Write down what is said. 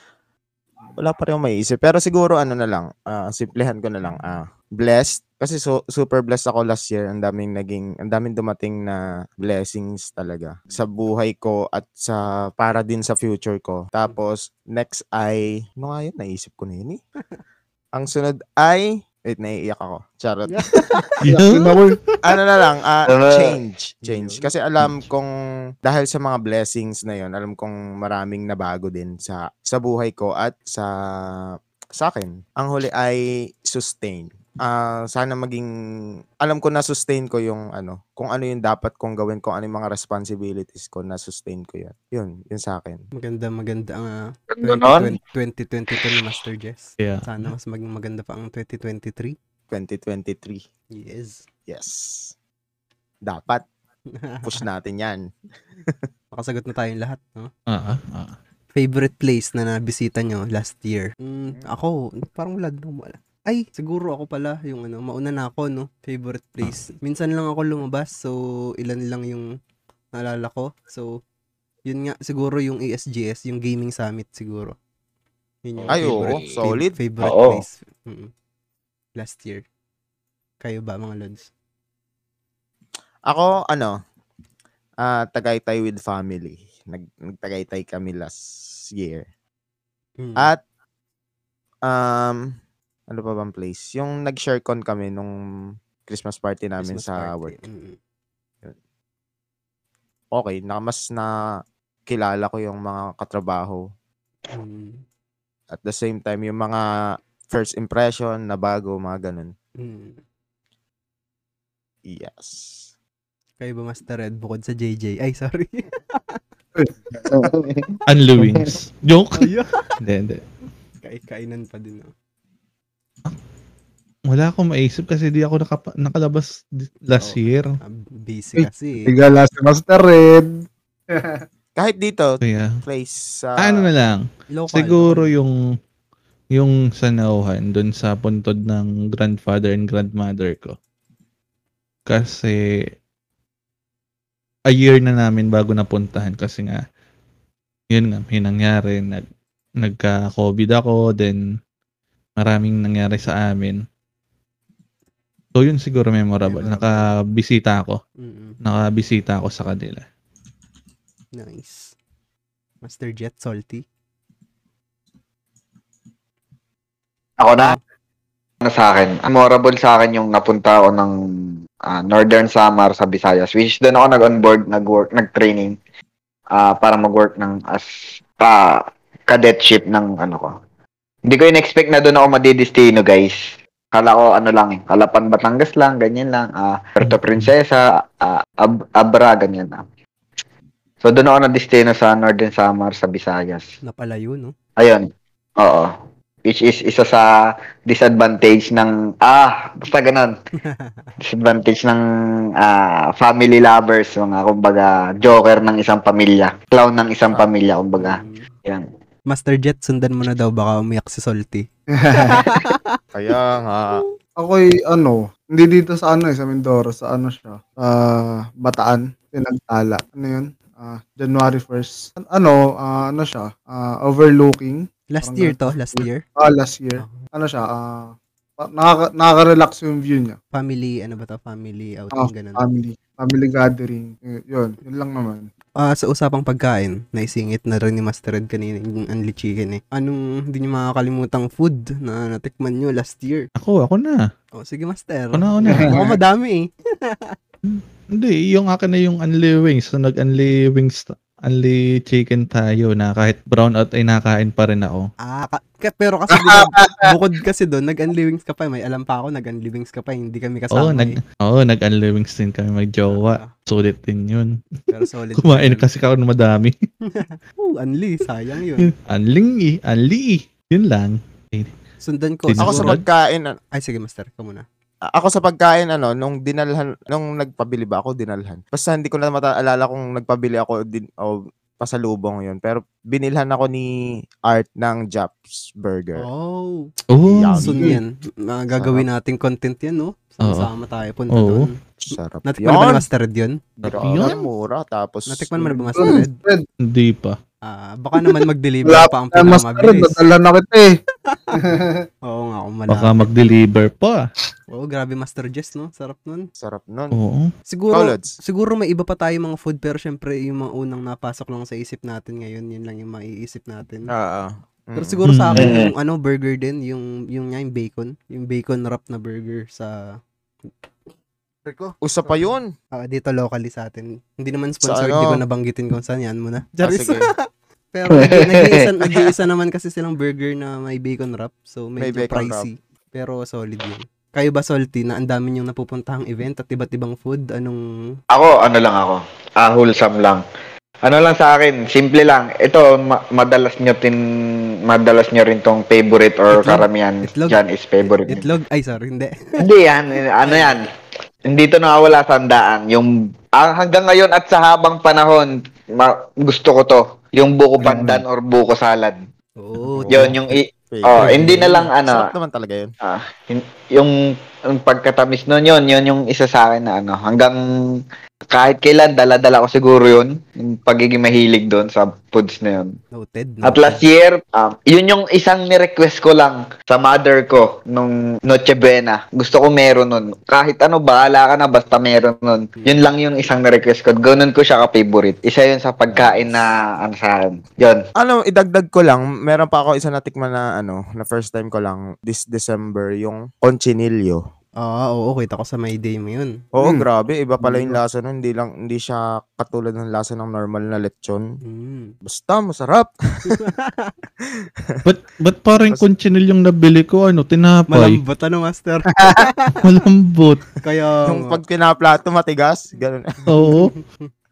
wala pa rin akong maiisip. Pero siguro ano na lang, ah, simplehan ko na lang. Ah, blessed. Kasi so, super blessed ako last year. Ang daming naging, ang daming dumating na blessings talaga sa buhay ko at sa para din sa future ko. Tapos, next ay, ano nga yun? Naisip ko na yun eh. Ang sunod ay, wait, naiiyak ako. Charot. Yun ako eh. ano na lang, ah, Ano? change. Change. Kasi alam kong, dahil sa mga blessings na yon alam kong maraming nabago din sa, sa buhay ko at sa, sa akin. Ang huli ay sustain. Ah, sana maging, alam ko na sustain ko yung ano, kung ano yung dapat kong gawin, kung ano yung mga responsibilities ko na sustain ko yun. Yun, yun sa akin. Maganda, maganda ang ah, Ganon. 2020 2022 ni Master Jess. Yeah. Sana mas maging maganda pa ang 2023. 2023. Yes. Yes. Dapat. Push natin yan. Makasagot na tayong lahat, no? Ah, ah, ah. Favorite place na nabisita nyo last year? Mm, ako, parang wala din wala. Ay, siguro ako pala yung ano, mauna na ako, no? Favorite Ah. place. Minsan lang ako lumabas, so ilan lang yung naalala ko. So, yun nga, siguro yung E ASGS, yung Gaming Summit siguro. Yun yung Ay, oo, favorite, fav- solid. Favorite Oo. place. Mm. Last year. Kayo ba, mga lods? Ako, ano, ah Tagaytay with family. Nag, nagtagaytay kami last year. Mm. At, um, ano pa bang place? Yung nag-share con kami nung Christmas party namin Christmas party. sa work. Mm. Okay, na, mas na kilala ko yung mga katrabaho. Mm. At the same time, yung mga first impression na bago, mga ganun. Mm. Yes. Kayo ba, Master Red, bukod sa JJ? Ay, sorry. Unlewings. Joke. Ayun. Hindi, hindi. Kai- kainan pa din, ah. no? Wala akong maisip kasi di ako nakapa- nakalabas di- last Oo. year. Ah, Busy kasi. eh. Tigala si Master Red. Kahit dito, Kaya, place sa... ah, ano na lang. Local. Siguro yung yung sanauhan doon sa puntod ng grandfather and grandmother ko. Kasi a year na namin bago napuntahan kasi nga yun nga may nangyari nag nagka-COVID ako then maraming nangyari sa amin. So yun siguro memorable. Memorable. Nakabisita ako. Mm-mm. Nakabisita ako sa kanila. Nice. Master Jet Salty. Ako na. Ano sa akin? Memorable sa akin yung napunta ako ng ah, Northern Samar sa Visayas. Which doon ako nag-onboard, nag-work, nag-training ah, para mag-work ng as pa cadetship ng ano ko. Hindi ko in-expect na doon ako madidistino, guys. Kala ko ano lang, eh, Kalapan Batangas lang, ganyan lang. ah Puerto Princesa, ah, Ab- Abra, ganyan lang. So doon ako na-destino sa Northern Samar sa Visayas. Napalayo, no? Ayun. Oo. Which is isa sa disadvantage ng ah, basta ganun. disadvantage ng ah, family lovers, mga kumbaga joker ng isang pamilya, clown Ah. ng isang pamilya kumbaga. Mm. Yan. Master Jet, sundan mo na daw. Baka umiyak si Salty. Kaya nga. Ako ay ano, hindi dito sa ano eh, sa Mindoro, sa ano siya, sa Bataan, Pinagtala. Ano yun? Ah, January 1st. An- Ano, ah, ano siya, ah, overlooking, Last Parang year to, last year. ah, last year. Ano siya, ah, pa- nakaka- nakaka-relax yung view niya. Family, ano ba ta? Family outing, Oh, ganun. Family, family gathering. Y- Yun, yun lang naman. Ah, sa usapang pagkain, naisingit na rin ni Master Red kanina yung unli chicken eh. Anong hindi niyo makakalimutang food na natikman niyo last year? Ako, ako na. Oh, sige Master. Ako na, ako na. Ako madami eh. Hindi, yung akin na yung unli wings. So, nag-unli wings, ta- unli chicken tayo na kahit brown out ay nakain pa rin ako. Ah, ka- ka- pero kasi diba, bukod kasi doon, nag-unli wings ka pa. eh. May alam pa ako, nag-unli wings ka pa. eh. Hindi kami kasama. Oo, nag, eh. oo, nag-unli wings din kami magjowa. Ah, Sulit din yun. pero solid. Kumain kasi ako ng madami. Oh, unli. Sayang yun. Anling i, anli i. Yun lang. Sundan ko. Ako Ako sa siguro- pagkain, an- Ay, sige Master. Ka muna. ako sa pagkain ano, nung dinalhan, nung nagpabili ba ako, dinalhan. Basta hindi ko na mataalala kung nagpabili ako o din, o pasalubong yon Pero binilhan ako ni Art ng Japs Burger. Oh. Oh, Yummy. Soon Sige. yan. Ah, gagawin nating content yan, no? Sama-sama tayo. Punta Oo. doon. Sarap Natikman na ba yun. ni Master Red yun? Grabe, Yun. mura. Tapos, Mm, Natikman mo na ba Master Yun, Red? Fred, hindi pa. Ah, baka naman mag-deliver Wala pa ang eh, mas Fred, pinakamabilis. nadala na kita eh. Oo nga, kung Baka malaki. mag-deliver pa. Oo, grabe Master Jess, no? Sarap nun. Sarap nun. Oo. Siguro, College. siguro may iba pa tayo mga food pero syempre yung mga unang napasok lang sa isip natin ngayon, yun lang yung maiisip natin. Oo. Pero siguro sa Mm. akin Mm. yung ano burger din, yung yung nga yung bacon, yung bacon wrap na burger sa Usa pa yun. ah, dito locally sa atin. Hindi naman Sa sponsored, ano? hindi ko nabanggitin kung saan yan muna. Ah, Charis. sige. Pero nag- nag-iisa, nag-iisa naman kasi silang burger na may bacon wrap. So May medyo bacon pricey. Pero solid yun. Kayo ba, Salty, na ang dami niyong napupuntahang event at iba't ibang food? Anong... Ako, ano lang ako. Ah, wholesome lang. Ano lang sa akin, simple lang. Ito, ma- madalas nyo tin madalas nyo rin tong favorite or Itlog? karamihan Itlog? dyan is favorite. nyo. Itlog? Ay, sorry, hindi. Hindi yan, ano yan. Hindi to nakawala sa handaan. Yung ah, hanggang ngayon at sa habang panahon, ma- gusto ko to. Yung buko pandan or buko salad. Oo. Yun, yung i- Oh, hindi na lang, ano. Sarap naman talaga yun. yung, yung pagkatamis nun yun, yun yung isa sa akin na ano, hanggang kahit kailan, dala-dala ko siguro yun, yung pagiging mahilig doon sa foods na yun. Noted. noted. At last year, um, yun yung isang ni-request ko lang sa mother ko nung Noche Buena. Gusto ko meron nun. Kahit ano, bahala ka na, basta meron nun. Yun lang yung isang ni-request ko. Ganun ko siya ka-favorite. Isa yun sa pagkain na, ano sa akin. Yun. Ano, idagdag ko lang, meron pa ako isa natikman na ano, na first time ko lang this December, yung conchinillo. Ah, oo, kita ko sa my day mo yun. Oo, Mm. grabe, iba pala Mm. yung lasa nun, Hmm. hindi lang hindi siya katulad ng lasa ng normal na lechon. Mm. Basta masarap. But, but parang Tapos- kunchinil yung nabili ko, ano, tinapay. Malambot, ano, Master? Malambot. Kaya, yung pag pinaplato matigas, ganun. Oo.